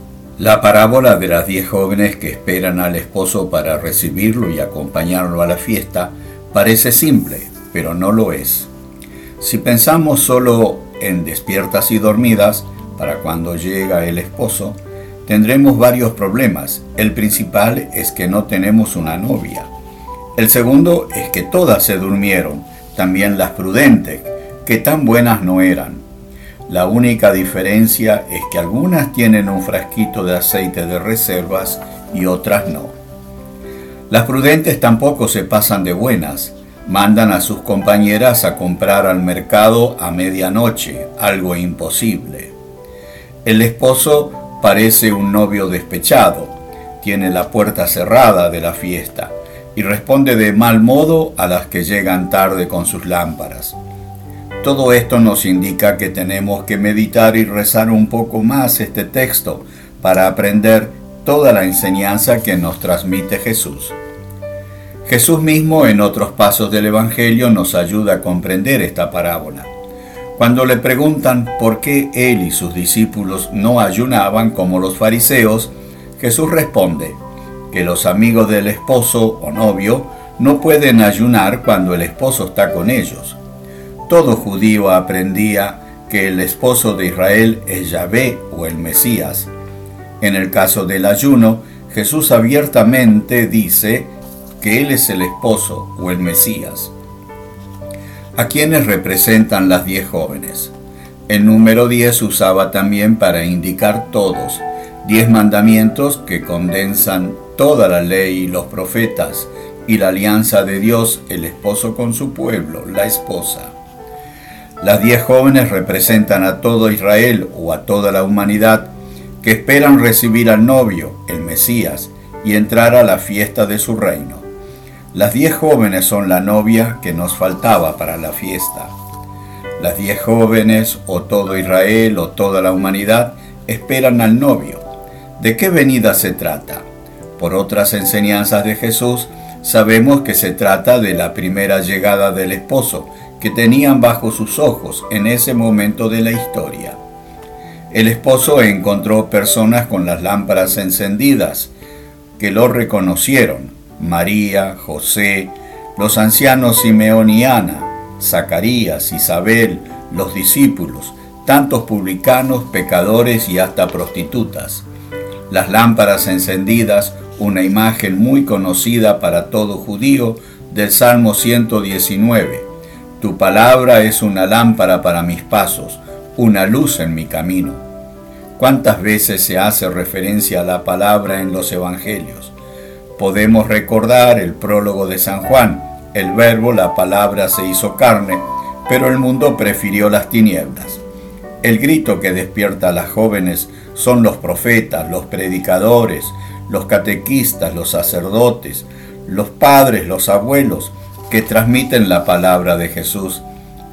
La parábola de las diez jóvenes que esperan al esposo para recibirlo y acompañarlo a la fiesta parece simple, pero no lo es. Si pensamos solo en despiertas y dormidas, para cuando llega el esposo, tendremos varios problemas. El principal es que no tenemos una novia. El segundo es que todas se durmieron, también las prudentes, que tan buenas no eran. La única diferencia es que algunas tienen un frasquito de aceite de reservas y otras no. Las prudentes tampoco se pasan de buenas, mandan a sus compañeras a comprar al mercado a medianoche, algo imposible. El esposo parece un novio despechado, tiene la puerta cerrada de la fiesta y responde de mal modo a las que llegan tarde con sus lámparas. Todo esto nos indica que tenemos que meditar y rezar un poco más este texto para aprender toda la enseñanza que nos transmite Jesús. Jesús mismo en otros pasos del Evangelio nos ayuda a comprender esta parábola. Cuando le preguntan por qué él y sus discípulos no ayunaban como los fariseos, Jesús responde, que los amigos del esposo o novio no pueden ayunar cuando el esposo está con ellos. Todo judío aprendía que el esposo de Israel es Yahvé o el Mesías. En el caso del ayuno, Jesús abiertamente dice que Él es el esposo o el Mesías. ¿A quienes representan las diez jóvenes? El número diez usaba también para indicar todos, diez mandamientos que condensan toda la ley y los profetas y la alianza de Dios, el esposo con su pueblo, la esposa. Las diez jóvenes representan a todo Israel o a toda la humanidad que esperan recibir al novio, el Mesías, y entrar a la fiesta de su reino. Las diez jóvenes son la novia que nos faltaba para la fiesta. Las diez jóvenes o todo Israel o toda la humanidad esperan al novio. ¿De qué venida se trata? Por otras enseñanzas de Jesús, sabemos que se trata de la primera llegada del esposo que tenían bajo sus ojos en ese momento de la historia. El esposo encontró personas con las lámparas encendidas que lo reconocieron, María, José, los ancianos Simeón y Ana, Zacarías, Isabel, los discípulos, tantos publicanos, pecadores y hasta prostitutas. Las lámparas encendidas una imagen muy conocida para todo judío del Salmo 119. Tu palabra es una lámpara para mis pasos, una luz en mi camino. ¿Cuántas veces se hace referencia a la palabra en los evangelios? Podemos recordar el prólogo de San Juan, el verbo, la palabra se hizo carne, pero el mundo prefirió las tinieblas. El grito que despierta a las jóvenes son los profetas, los predicadores, los catequistas, los sacerdotes, los padres, los abuelos, que transmiten la palabra de Jesús.